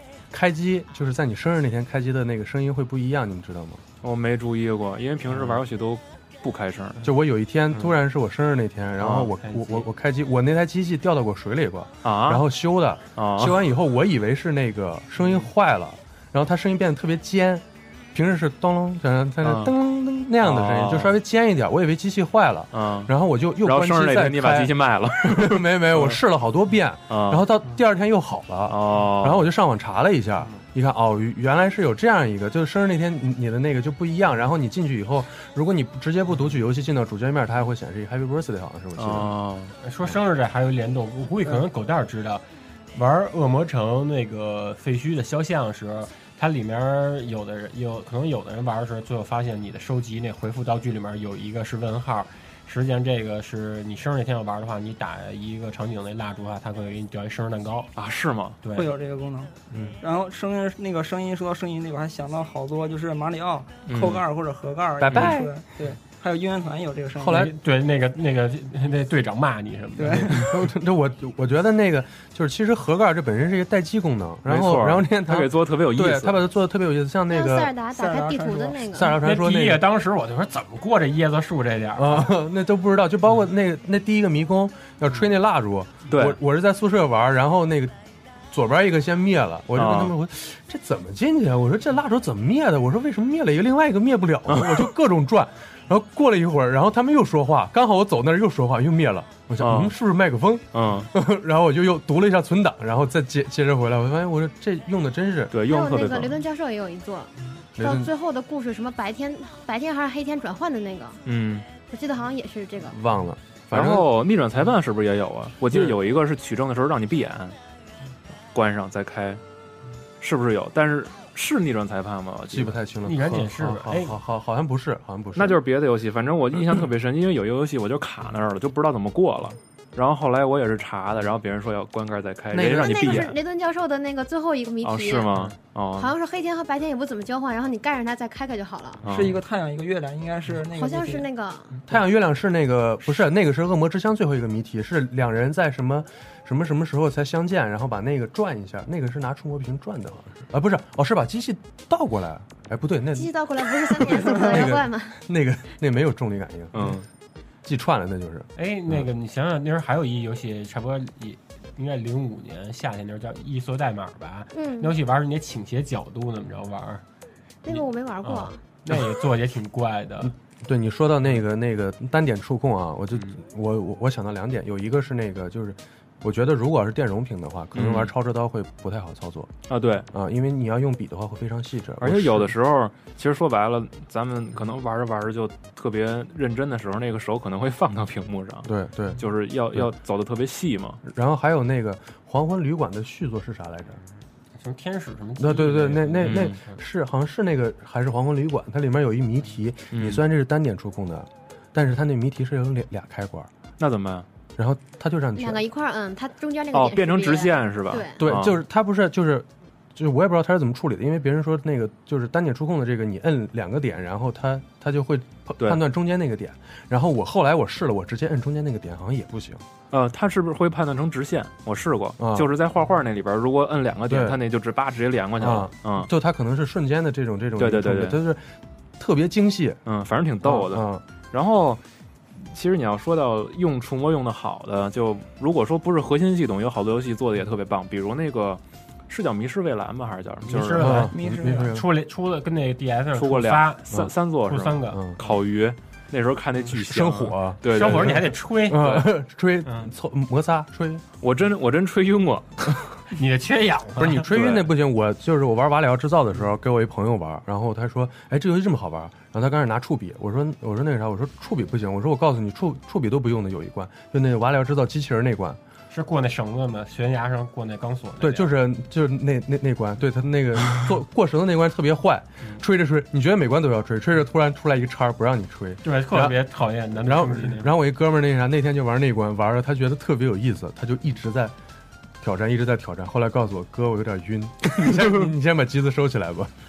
开机就是在你生日那天开机的那个声音会不一样，你们知道吗？嗯，我没注意过，因为平时玩游戏都不开声儿。就我有一天嗯突然是我生日那天，然哦后我开机我我我开机，我那台机器掉到过水里过，啊，然后修的，啊，修完以后我以为是那个声音坏了，然后它声音变得特别尖。平时是咚隆，在那在那啊噔噔噔那样的声哦音，就稍微尖一点。我以为机器坏了，嗯，然后我就又关然后机生日那再天你把开机器。嗯 卖了没没，我试了好多遍，啊，然后到第二天又好了。哦，然后我就上网查了一下，嗯一看哦，原来是有这样一个，就是生日那天你你的那个就不一样。然后你进去以后，如果你直接不读取游戏进到主界面，它还会显示一个 Happy Birthday，好像是我记得。哦，说生日这还有联动，我估计可能狗蛋儿知道，玩恶魔城那个废墟的肖像时，它里面有的人有可能有的人玩的时候，最后发现你的收集那回复道具里面有一个是问号。实际上，这个是你生日那天要玩的话，你打一个场景那蜡烛啊，它会给你掉一生日蛋糕。啊，是吗？对，会有这个功能。嗯，然后声音那个声音，说到声音那个，我还想到好多，就是马里奥嗯扣盖儿或者盒盖儿，拜拜一出来对，还有应援团有这个声音。后 来对那个那个那队长骂你什么的对，这我我觉得那个就是其实盒盖这本身是一个待机功能，然没后错然后那天他给做的特别有意对思，他把它做的特别有意思，像那像塞个尔达塞尔打达啊开地传图的说那塞个，尔达传说第一那页个。当时我就说怎么过这椰子树这点儿啊、 那都不知道，就包括那个那第一个迷宫要吹那蜡烛，对我，我是在宿舍玩，然后那个左边一个先灭了，我就跟他啊们我说这怎么进去啊？我说这蜡烛怎么灭的？我说为什么灭了一个，另外一个灭不了呢？我就各种转。然后过了一会儿，然后他们又说话，刚好我走那儿又说话，又灭了。我想，啊嗯，是不是麦克风？ 嗯，然后我就又读了一下存档，然后再接接着回来，我发现我说这用的真是对，还用有的特那别个雷棒，顿教授也有一座，雷到顿最后的故事什么白天白天还是黑天转换的那个，嗯。我记得好像也是这个。忘了，反然正后逆转裁判是不是也有啊？我记得对有一个是取证的时候让你闭眼，关上再开，是不是有？但是是逆转裁判吗？我记不得。太清了。逆转解释吧好哎好好，好像不是，好像不是，那就是别的游戏，反正我印象特 别深，因为有一个游戏我就卡那儿了，就不知道怎么过了。然后后来我也是查的，然后别人说要关盖再开，那个人家让你那闭个是眼。雷顿教授的那个最后一个谜哦，题，是吗？哦，好像是黑天和白天也不怎么交换，然后你盖上它再开开就好了，哦是一个太阳，一个月亮，应该是那个。好像是那个太阳月亮是那个不是那个是恶魔之乡最后一个谜题，是两人在什么什么什么时候才相见，然后把那个转一下，那个是拿触摸屏转的，好像是啊，不是哦，是把机器倒过来，哎不对，那机器倒过来不是三点四可能要换吗？那个那没有重力感应，嗯，记串了那就是哎，那个你想想，那时候还有一游戏，差不多也应该零五年夏天那时候叫《异色代码》吧？嗯那，游戏玩儿是你得倾斜角度怎么着玩儿，那个我没玩过嗯啊，那也做得也挺怪的。对你嗯说到那个那个单点触控啊，我就、我我我想到两点，有一个是那个就是我觉得如果要是电容屏的话，可能嗯玩超折刀会不太好操作啊，对啊，因为你要用笔的话会非常细致，而且有的是时候，其实说白了，咱们可能玩着玩着就特别认真的时候，那个手可能会放到屏幕上，对对。就是要对要走的特别细嘛。然后还有那个《黄昏旅馆》的续作是啥来着？什么天使什么记忆对那对对，个？那那嗯那是好像是那个还是《黄昏旅馆》，它里面有一谜题，你嗯虽然这是单点触控的，但是它那谜题是有俩俩开关，那怎么办？然后它就让你选两个一块儿摁，它中间那个哦，点变成是别的，直线是吧？对对，啊就是它不是就是。就是我也不知道它是怎么处理的，因为别人说那个就是单点触控的这个，你摁两个点，然后它它就会判对判断中间那个点。然后我后来我试了，我直接摁中间那个点，好像也不行。呃，它是不是会判断成直线？我试过啊，就是在画画那里边，如果摁两个点，对它那就直叭直接连过去了啊。嗯就它可能是瞬间的这种这种对对对这种对就是特别精细，嗯，反正挺逗啊的。嗯然后，其实你要说到用触摸用的好的，就如果说不是核心系统，有好多游戏做的也特别棒，比如那个是叫《迷失蔚蓝》吧，还是叫迷什么？就是失蔚蓝嗯，迷失迷失出了出了跟那 DS 出过仨俩，三三座出是吧？三个，嗯，烤鱼，那时候看那巨香生，火，对，对小伙儿对你还得吹，嗯， 吹嗯搓摩擦吹，我真我真吹晕过，你这缺氧不是你吹晕那对不行，我就是我玩瓦里奥制造的时候，给我一朋友玩，然后他说：“哎，这游戏这么好玩。”然后他刚开始拿触笔，我说：“我说那个啥，我说触笔不行，我说我告诉你，触触笔都不用的有一关，就那瓦里奥制造机器人那关，是过那绳子吗？悬崖上过那钢索那对，个，就是就是那那那关，对他那个过 过绳的那关特别坏，吹着吹，你觉得每关都要吹，吹着突然出来一个叉儿不让你吹。”对，特别讨厌男的然后冲击那，种。然后我一哥们儿那啥，那天就玩那关，玩了他觉得特别有意思，他就一直在挑战，一直在挑战。后来告诉我哥，我有点 晕，你先你先把机子收起来吧。